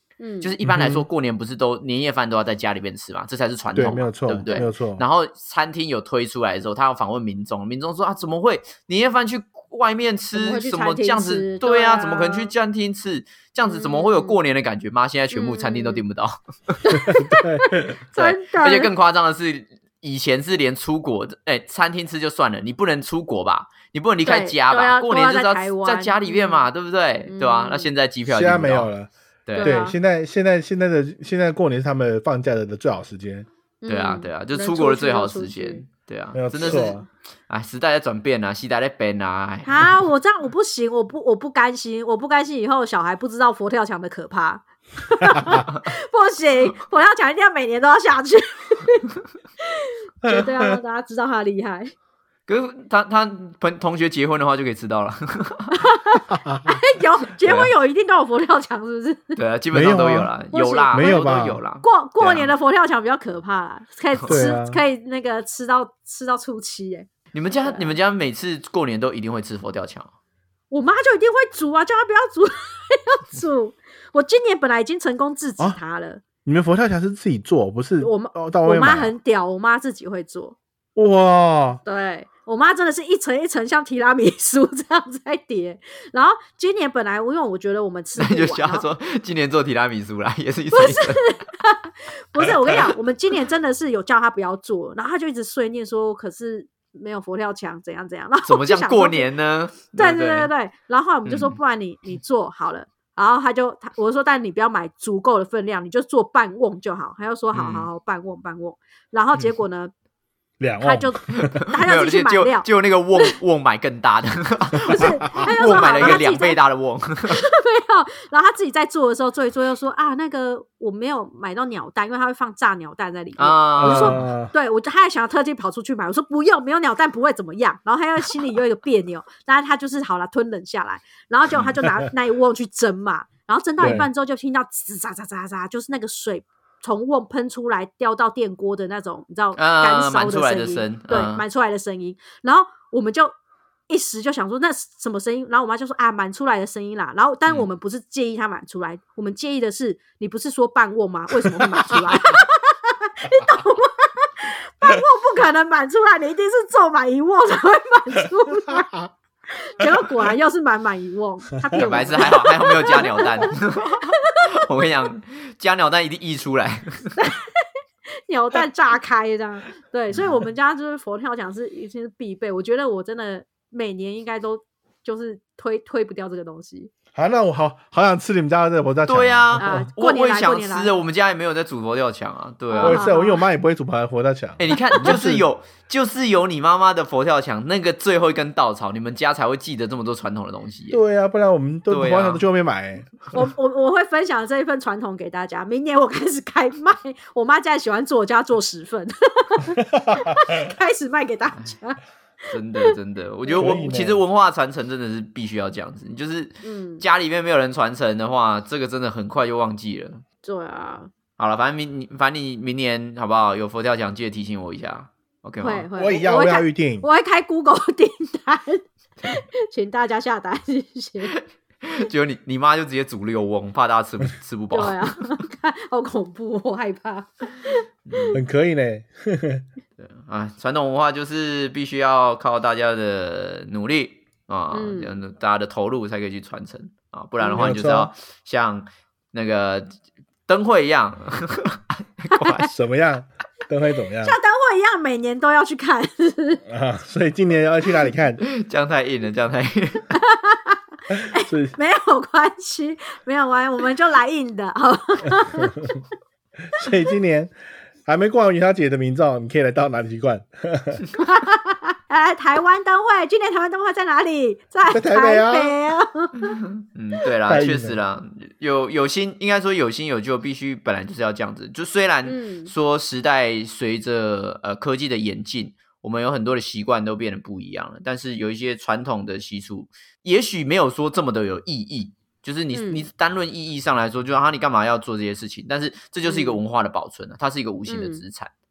嗯，就是一般来说嗯过年不是都年夜饭都要在家里面吃嘛，这才是传统对嘛，没有错，对不对没？有错。然后餐厅有推出来的时候，他要访问民众，民众说啊，怎么会年夜饭去外面怎么吃会去什么餐厅这样子？吃对对啊，啊嗯怎么可能去餐厅吃？这样子怎么会有过年的感觉吗？现在全部餐厅都订不到，对真的，而且更夸张的是。以前是连出国的，哎、餐厅吃就算了，你不能出国吧？你不能离开对家都吧？要过年就是都要在台要湾在家里面嘛，对不对？嗯对吧、那现在机票已现在经不没有到，了，对对对啊，现在现在现在的现在过年是他们放假的的最好时间，对啊，嗯对啊，就能出国的去最就好出时去间，对啊没有，真的错是，哎，时代在转变啊，时代在变啊，哎啊！我这样我不行，我不我不甘心，我不甘心以后小孩不知道佛跳墙的可怕， 不行，佛跳墙一定要每年都要下去，绝对要让大家知道它的厉害。可是他他朋同学结婚的话就可以吃到了， 有结对婚啊有一定都有佛跳墙，是不是？对啊，基本上都没有有啦啊，或许有啦，没有很多都吧有啦，过对啊过年的佛跳墙比较可怕啦，可以吃、对啊可以那个吃到吃到初七耶、你们啊家你们家每次过年都一定会吃佛跳墙啊？我妈就一定会煮啊，叫她不要煮， 要煮。我今年本来已经成功制止哦啊她了，你们佛跳墙是自己做，不是我妈哦到我外面啊妈买很屌，我妈自己会做。哇，对我妈真的是一层一层像提拉米苏 这样在叠。然后今年本来因为我觉得我们吃那不就完，啊笑然后说今年做提拉米苏啦，也是一层一层。不是，我跟你 讲，我们今年真的是有叫他不要做，然后他就一直碎念说，可是没有佛跳墙，怎样怎样。然后怎我么就这想样过说？年呢？对啊不对对对对。然后后来我们就说，嗯不然你、你做好了。然后他就他我说，但你不要买足够的分量，你就做半瓮就好。他就说，好嗯好好，半瓮半瓮。然后结果呢，两他万 就他没就有，自己去就买就料，就那个瓮瓮买更大的，不是， 他就说瓮好，买了然后一他个自两己在倍大的 瓮，没有，啊然后他自己在做的时候做一做，又说啊，那个我没有买到鸟蛋，因为他会放炸鸟蛋在里面。啊我就说啊对我就他还想要特地跑出去买，我说不用，没有鸟蛋不会怎么样。然后他又心里又有一个别扭，但是他就是好了，吞忍下来。然后结果他就拿那一瓮去蒸嘛，然后蒸到一对半之后就听到吱喳喳喳喳，就是那个水。从瓮喷出来，掉到电锅的那种，你知道啊干烧满出来的声音，声对，嗯满出来的声音。然后我们就一时就想说，那是什么声音？然后我妈就说啊，满出来的声音啦。然后，但嗯我们不是介意它满出来，我们介意的是，你不是说半瓮吗？为什么会满出来？ 你懂吗？半瓮不可能满出来，你一定是做满一瓮才会满出来。 结果果然又是满满一瓮，他 骗我们小白。痴还好还好没有加鸟蛋。 我跟你讲，加鸟蛋一定溢 出来。鸟蛋炸开这样。对，所以嗯我们家就是佛跳墙是一定是必备。我觉得我真的每年应该都就是推推不掉这个 东西 好，那我好好想吃你们家的佛跳墙。对呀、啊。我过我年也来，过想年来吃，，啊我们家也没有在煮佛跳墙啊。对啊我，也是，我因为我妈也不会煮盘佛跳墙。哎、你看，就是有就是有你妈妈的佛跳墙那个最后一根稻草，你们家才会记得这么多传统的东西耶。对呀，不然我们都佛对啊跳墙都去外面买。我我我会分享这一份传统给大家。明年我开始开卖，我妈家喜欢做，我家做 十份，开始卖给大家。真的真的，我觉得可以文呢其实文化传承真的是必须要这样子，你就是嗯家里面没有人传承的话，这个真的很快就忘记了。对啊，好了，反正明你反正你明年好不好？有佛跳墙记得提醒我一下，OK 吗？会会，啊我也要，我我会也要开预定。我会开 Google 订单，请大家下单，谢谢。结果你你妈就直接煮六瓮，怕大家吃不 吃不饱对。啊， 看好恐怖，我害怕。很可 以呢，啊，传统文化就是必须要靠大家的努力啊，嗯这样子大家的投入才可以去传承啊，不然的话嗯你就是要像那个灯会一样， 怎么样？灯会怎么样像灯会一样，每年都要去看。啊？所以今年要去哪里 看？这样太硬了，这样太硬了。 所以 没有关系，没有关系，我们就来硬的。好， 所以今年还没逛完元宵节的民众，你可以来到哪里去逛？哎，台湾灯会，今年台湾灯会在哪里？在在台北北啊啊。嗯，对啦，太硬确了实啦，有有心，应该说有心有就，必须本来就是要这样子。就虽然嗯说时代随着呃科技的演进，我们有很多的习惯都变得不一样了，但是有一些传统的习俗，也许没有说这么的有意义。就是你、嗯你单论意义上来说，就啊你干嘛要做这些事情？但是这就是一个嗯文化的保存啊，它是一个无形的嗯资产。